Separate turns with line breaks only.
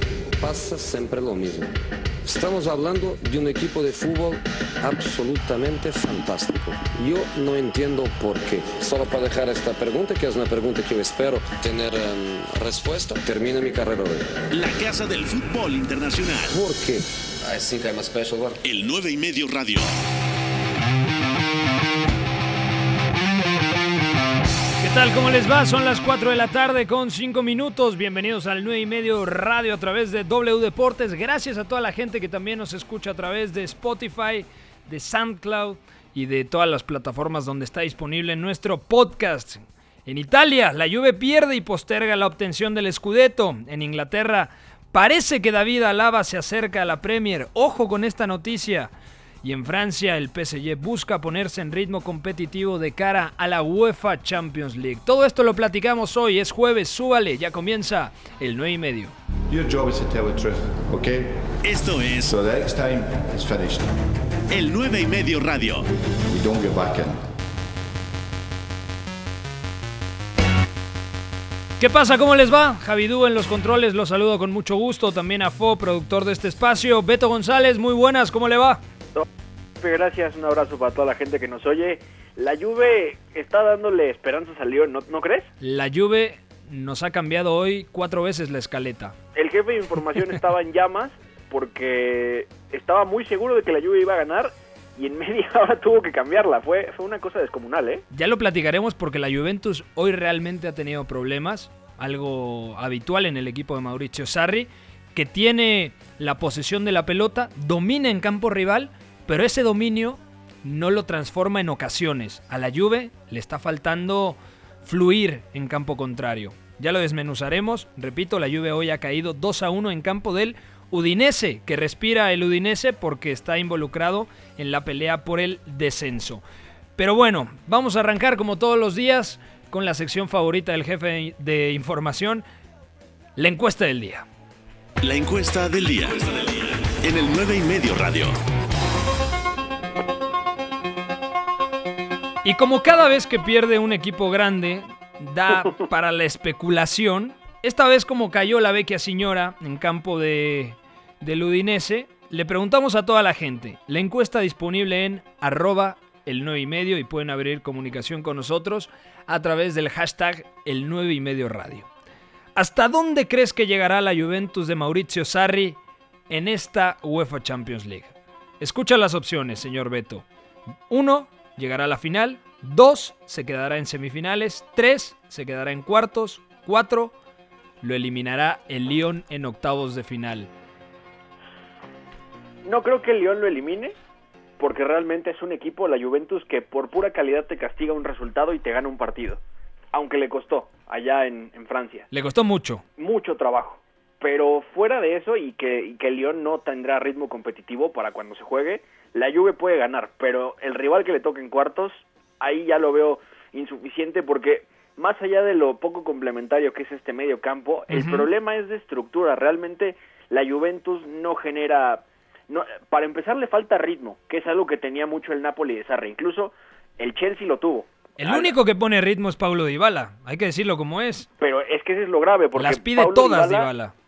Pasa siempre lo mismo. Estamos hablando de un equipo de fútbol absolutamente fantástico. Yo no entiendo por qué. Solo para dejar esta pregunta, que es una pregunta que yo espero tener respuesta, termina mi carrera hoy.
La Casa del Fútbol Internacional.
¿Por qué? I think I'm a special one.
El 9 y medio radio.
Tal? ¿Cómo les va? Son las 4 de la tarde con 5 minutos. Bienvenidos al 9 y medio radio a través de W Deportes. Gracias a toda la gente que también nos escucha a través de Spotify, de SoundCloud y de todas las plataformas donde está disponible nuestro podcast. En Italia, la Juve pierde y posterga la obtención del Scudetto. En Inglaterra, parece que David Alaba se acerca a la Premier. Ojo con esta noticia. Y en Francia, el PSG busca ponerse en ritmo competitivo de cara a la UEFA Champions League. Todo esto lo platicamos hoy, es jueves, súbale, ya comienza el 9 y medio.
Your job is to tell the truth, okay?
Esto es
So the next time it's finished.
el 9 y medio radio.
We don't get back in.
¿Qué pasa? ¿Cómo les va? Javidú en los controles, los saludo con mucho gusto. También a Fo, productor de este espacio. Beto González, muy buenas, ¿cómo le va?
Gracias, un abrazo para toda la gente que nos oye. La Juve está dándole esperanzas al León, ¿no, ¿no crees?
La Juve nos ha cambiado hoy cuatro veces la escaleta.
El jefe de información estaba en llamas porque estaba muy seguro de que la Juve iba a ganar y en media hora tuvo que cambiarla. Fue, fue una cosa descomunal, ¿eh?
Ya lo platicaremos porque la Juventus hoy realmente ha tenido problemas, algo habitual en el equipo de Mauricio Sarri, que tiene la posesión de la pelota, domina en campo rival, pero ese dominio no lo transforma en ocasiones. A la Juve le está faltando fluir en campo contrario. Ya lo desmenuzaremos. Repito, la Juve hoy ha caído 2 a 1 en campo del Udinese, que respira el Udinese porque está involucrado en la pelea por el descenso. Pero bueno, vamos a arrancar como todos los días con la sección favorita del jefe de información, la encuesta del día.
La encuesta del día. En el 9 y medio radio.
Y como cada vez que pierde un equipo grande da para la especulación, esta vez como cayó la vecchia señora en campo de, del Udinese, le preguntamos a toda la gente. La encuesta disponible en arroba el 9 y medio y pueden abrir comunicación con nosotros a través del hashtag el 9 y medio radio. ¿Hasta dónde crees que llegará la Juventus de Mauricio Sarri en esta UEFA Champions League? Escucha las opciones, señor Beto. 1. Llegará a la final. 2. Se quedará en semifinales. 3. Se quedará en cuartos. 4. Lo eliminará el Lyon en octavos de final.
No creo que el León lo elimine porque realmente es un equipo, la Juventus, que por pura calidad te castiga un resultado y te gana un partido. Aunque le costó allá en, en Francia.
Le costó mucho.
mucho trabajo. Pero fuera de eso y que, y que el Lyon no tendrá ritmo competitivo para cuando se juegue, la Juve puede ganar, pero el rival que le toque en cuartos, ahí ya lo veo insuficiente porque más allá de lo poco complementario que es este medio campo, el problema es de estructura. Realmente la Juventus no genera... No, para empezar le falta ritmo, que es algo que tenía mucho el Napoli de Sarri. Incluso el Chelsea lo tuvo.
El único que pone ritmo es Paulo Dybala. Hay que decirlo como es.
Pero es que eso es lo grave, porque
Las pide
Paulo
todas
Dybala-
Dybala.